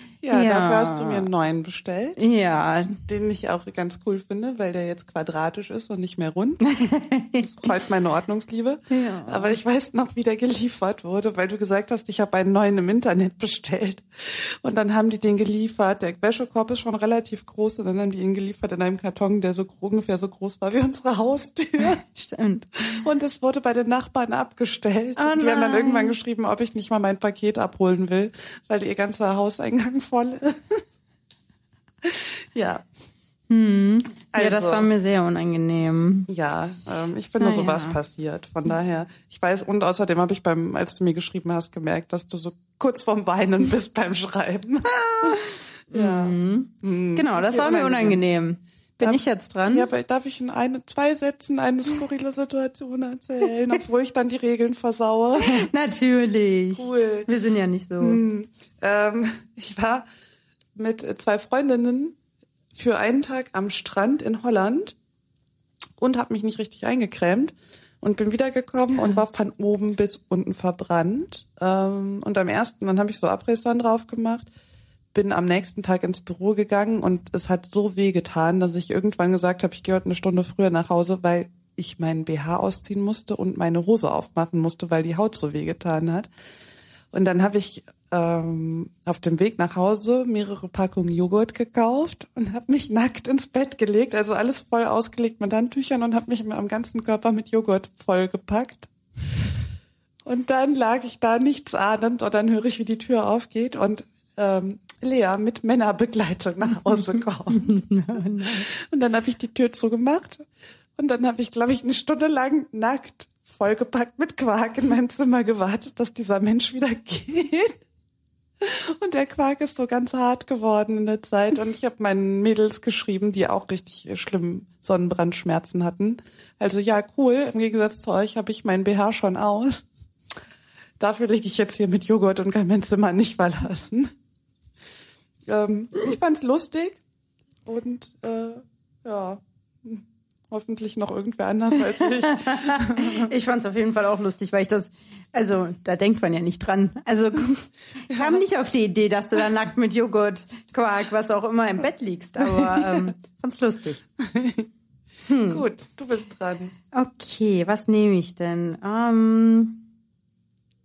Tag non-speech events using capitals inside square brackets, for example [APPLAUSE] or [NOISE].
Ja, Ja. dafür hast du mir einen neuen bestellt, Ja, den ich auch ganz cool finde, weil der jetzt quadratisch ist und nicht mehr rund. Das freut meine Ordnungsliebe. Ja. Aber ich weiß noch, wie der geliefert wurde, weil du gesagt hast, ich habe einen neuen im Internet bestellt. Und dann haben die den geliefert. Der Wäschekorb ist schon relativ groß und dann haben die ihn geliefert in einem Karton, der so gro- ungefähr so groß war wie unsere Haustür. stimmt. Und es wurde bei den Nachbarn abgestellt. Oh und die haben dann nein. irgendwann geschrieben, ob ich nicht mal mein Paket abholen will, weil ihr ganzer Hauseingang voll ist. [LAUGHS] ja, Hm. ja, das Also. war mir sehr unangenehm. ja. Ähm, ich finde, Na sowas ja. passiert. Von daher, ich weiß, und außerdem habe ich beim, als du mir geschrieben hast, gemerkt, dass du so kurz vorm Weinen bist [LAUGHS] beim Schreiben. ja. Genau, das war mir unangenehm. Bin ich jetzt dran? Ja, aber darf ich in eine, zwei Sätzen eine skurrile Situation erzählen, obwohl ich dann die Regeln [LAUGHS] versaue? Natürlich. Cool. Wir sind ja nicht so. Ähm, [LAUGHS] ich war mit zwei Freundinnen für einen Tag am Strand in Holland und habe mich nicht richtig eingecremt und bin wiedergekommen und war von oben bis unten verbrannt. Ähm, und am ersten, dann habe ich so Abrissern drauf gemacht, bin am nächsten Tag ins Büro gegangen und es hat so weh getan, dass ich irgendwann gesagt habe, ich gehe heute eine Stunde früher nach Hause, weil ich meinen BH ausziehen musste und meine Hose aufmachen musste, weil die Haut so weh getan hat. Und dann habe ich ähm, auf dem Weg nach Hause mehrere Packungen Joghurt gekauft und habe mich nackt ins Bett gelegt, also alles voll ausgelegt mit Handtüchern und habe mich am ganzen Körper mit Joghurt vollgepackt. Und dann lag ich da nichts ahnend und dann höre ich, wie die Tür aufgeht und ähm, Lea mit Männerbegleitung nach Hause kommt. [LAUGHS] und dann habe ich die Tür zugemacht und dann habe ich, glaube ich, eine Stunde lang nackt, vollgepackt mit Quark in meinem Zimmer gewartet, dass dieser Mensch wieder [LAUGHS] geht. Und der Quark ist so ganz hart geworden in der Zeit. Und ich habe meinen Mädels geschrieben, die auch richtig äh, schlimm Sonnenbrandschmerzen hatten. Also ja, cool. Im Gegensatz zu euch habe ich meinen BH schon aus. Dafür liege ich jetzt hier mit Joghurt und kann mein Zimmer nicht verlassen. Ähm, ich fand's lustig und äh, ja, hm, hoffentlich noch irgendwer anders als ich. Ich fand es auf jeden Fall auch lustig, weil ich das, also da denkt man ja nicht dran. Also komm, kam nicht auf die Idee, dass du da nackt mit Joghurt, Quark, was auch immer im Bett liegst, aber ähm, fand's lustig. Gut, du bist dran. Okay, was nehme ich denn? Ähm,